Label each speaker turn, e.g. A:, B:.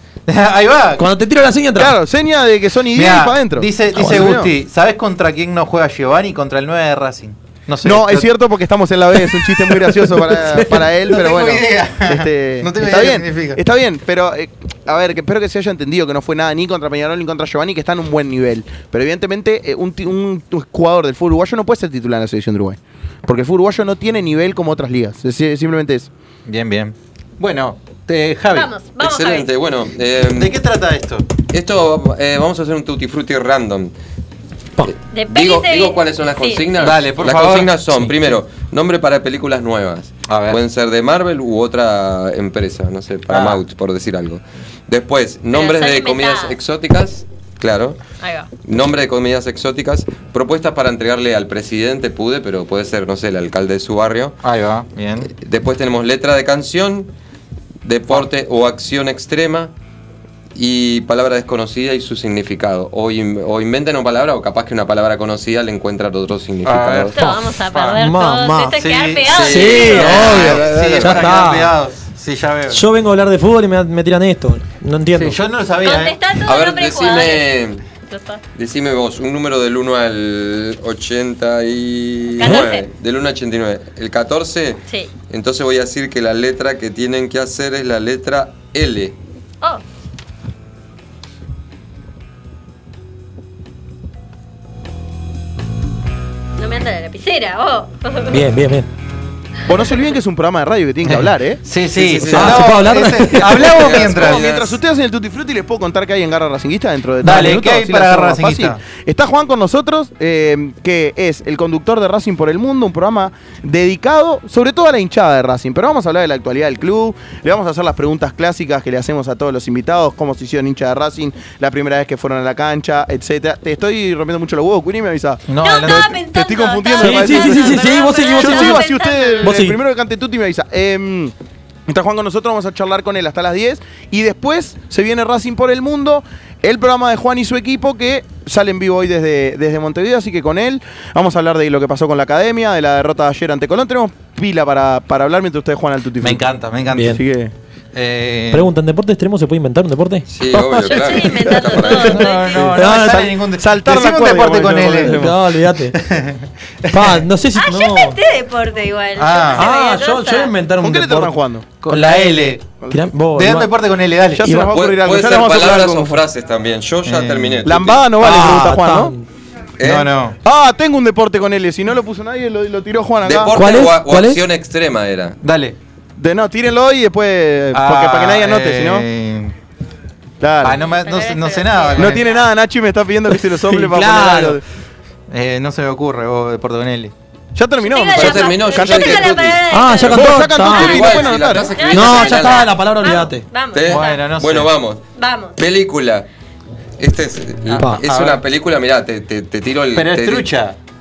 A: Ahí va.
B: Cuando te tiro la seña, entra.
C: Claro, seña de que son ideas
A: Mirá,
C: para adentro.
A: Dice,
C: Ah,
A: dice
C: bueno.
A: Gusti, ¿sabes contra quién no juega Giovanni? Contra el 9 de Racing. No sé.
C: No,
A: Yo-
C: es cierto porque estamos en la B, es un chiste muy gracioso para, para él,
A: No
C: pero
A: tengo
C: bueno.
A: idea.
C: Este,
A: No tengo
C: está
A: idea qué
C: bien,
A: significa.
C: está bien, pero eh, a ver, que espero que se haya entendido que no fue nada ni contra Peñarol ni contra Giovanni, que está en un buen nivel. Pero evidentemente eh, un, ti- un jugador del fútbol uruguayo no puede ser titular en la selección de Uruguay. Porque el fútbol uruguayo no tiene nivel como otras ligas, es- es simplemente eso.
A: Bien, bien. Bueno, te, Javi.
D: Vamos, vamos.
E: Excelente,
D: Javi.
E: bueno. eh,
A: ¿De qué trata esto?
E: Esto eh, vamos a hacer un tutti frutti random. Eh,
D: De pelis
E: Digo,
D: de-
E: digo cuáles son las
D: Sí.
E: consignas.
A: Dale, por
E: las
A: favor.
E: consignas son, primero, nombre para películas nuevas.
A: A ver.
E: Pueden ser de Marvel u otra empresa, no sé,
A: Ah.
E: Paramount, por decir algo. Después, nombres
D: son
E: de comidas
D: inventadas.
E: exóticas. Claro.
D: Ahí va.
E: Nombre de comidas exóticas. Propuestas para entregarle al presidente, pude, pero puede ser, no sé, el alcalde de su barrio.
A: Ahí va, bien.
E: Después tenemos letra de canción, deporte o acción extrema y palabra desconocida y su significado. O, in- o inventan una palabra o capaz que una palabra conocida le encuentran otro significado.
D: Esto vamos a perder
B: Ah, Mamá.
D: todos. Esto es quedar pegados.
B: sí,
C: Ah,
B: obvio.
A: Sí,
B: Ya
A: es para
B: está.
A: quedar pegados. Sí, ya veo.
B: Yo vengo a hablar de fútbol y me, me tiran esto. No entiendo.
A: Sí, yo no lo sabía, ¿eh?
D: Contestá todo
E: A
D: el
E: ver,
D: nombre de jugadores.
E: decime,
D: Ya está.
E: decime vos, un número del 1 al 89.
D: 14.
E: Del 1 al 89. El 14,
D: Sí.
E: entonces voy a decir que la letra que tienen que hacer es la letra L.
D: Oh, no me anda la lapicera, oh.
B: Bien, bien, bien.
C: Vos no se olviden que es un programa de radio que tienen que hablar, ¿eh?
A: Sí, sí.
B: sí. Ah, ¿se puede hablar?
A: ese- hablamos
E: Como
A: mientras.
C: No, mientras ustedes hacen el Tutti Frutti, les puedo contar que hay en Garra Racinguista dentro de tres
A: Dale, ¿qué hay
C: así la
A: para
C: hacemos
A: Garra
C: más fácil.
A: Racinguista?
C: Está Juan con nosotros, eh, que es el conductor de Racing por el Mundo, un programa dedicado sobre todo a la hinchada de Racing. Pero vamos a hablar de la actualidad del club, le vamos a hacer las preguntas clásicas que le hacemos a todos los invitados, cómo se hicieron hincha de Racing, la primera vez que fueron a la cancha, etcétera. Te estoy rompiendo mucho los huevos, Queenie me avisa.
D: No,
A: adelante.
D: estaba pensando.
C: te estoy confundiendo,
D: estaba
C: me parece.
D: pensando,
C: Sí, sí, sí,
B: sí, sí,
D: perdón,
B: vos seguí, vos
C: Yo
D: perdón,
B: seguí.
C: sigo
D: estaba
C: así usted.
D: pensando.
B: Vos
C: Vos
B: seguí.
C: Primero que cante Tuti me avisa. Eh, está Juan con nosotros, vamos a charlar con él hasta las 10. Y después se viene Racing por el Mundo, el programa de Juan y su equipo que sale en vivo hoy desde, desde Montevideo. Así que con él vamos a hablar de lo que pasó con la academia, de la derrota de ayer ante Colón. Tenemos pila para, para hablar mientras ustedes juegan al Tuti.
A: Me encanta, me encanta.
C: Así que.
A: Eh,
B: Preguntan, ¿deporte extremo se puede inventar un deporte?
E: Sí, obvio,
D: Yo
E: claro.
D: estoy inventando
E: Está para
D: todo.
E: eso.
A: No, no, no,
B: No,
A: me
B: sal-
A: sale ningún de-
C: saltar la
A: Decime un
C: cuerda,
A: deporte
C: igual,
A: con
C: yo no
A: él.
C: lo
A: No.
B: No, olvídate. Pa, no sé si.
D: Ah,
B: no.
D: yo inventé deporte igual.
B: Ah,
D: Yo no
B: yo,
D: sabía
B: yo
D: cosa.
B: inventar un
C: ¿Con qué le
B: deporte.
C: están jugando?
A: Con la L.
B: Tirá- vos,
A: De un
B: Iván.
A: deporte con L, dale.
C: Ya se
B: Iván,
C: nos va a ocurrir
E: Puede,
C: algo.
E: puede
C: Ya
E: ser
C: le vamos a hablar
E: palabras o
C: algo.
E: frases también. Yo ya
A: Eh,
E: terminé.
C: Lambada no vale,
B: Ah,
C: pregunta Juan, ¿no?
B: tan-
E: ¿Eh?
A: No, no.
C: Ah, tengo un deporte con L. Si no lo puso nadie, lo, lo tiró Juan acá.
E: Deporte
B: ¿Cuál es?
E: o, a- o
B: ¿Cuál es?
E: acción extrema era.
A: Dale.
C: De, no, tírenlo y después. porque, para que nadie
A: eh,
C: anote, si no. Claro.
A: Ah, no, me- no, sé- no sé nada.
C: No tiene nada, Nachi me está pidiendo que se lo sople para
A: Claro.
C: poner algo.
A: Eh, no se me ocurre, vos, deporte con L.
C: Ya terminó.
D: Tengo
C: me
D: la
E: Ya
C: parece.
E: terminó,
D: pa-
E: ya
D: yo
E: dije
D: tengo la
E: tutti.
D: palabra de
B: Ah, ya
D: deporte.
B: cantó.
C: Vos sacan
B: Está.
C: todo y no
E: Igual,
C: pueden
E: si la
C: anotar.
E: frase
D: No,
E: escribiste,
B: No, ya
E: dale.
B: está, la palabra
D: Vamos,
B: olvídate.
D: Vamos,
E: ¿Te-
D: ya está.
A: Bueno, no sé.
E: Bueno, vamos.
D: vamos.
E: Película. Esta es,
B: Pa.
E: es
A: Ah, A
E: una
A: ver.
E: película, mirá, te, te, te tiro el.
A: Pero
E: te-
A: es trucha.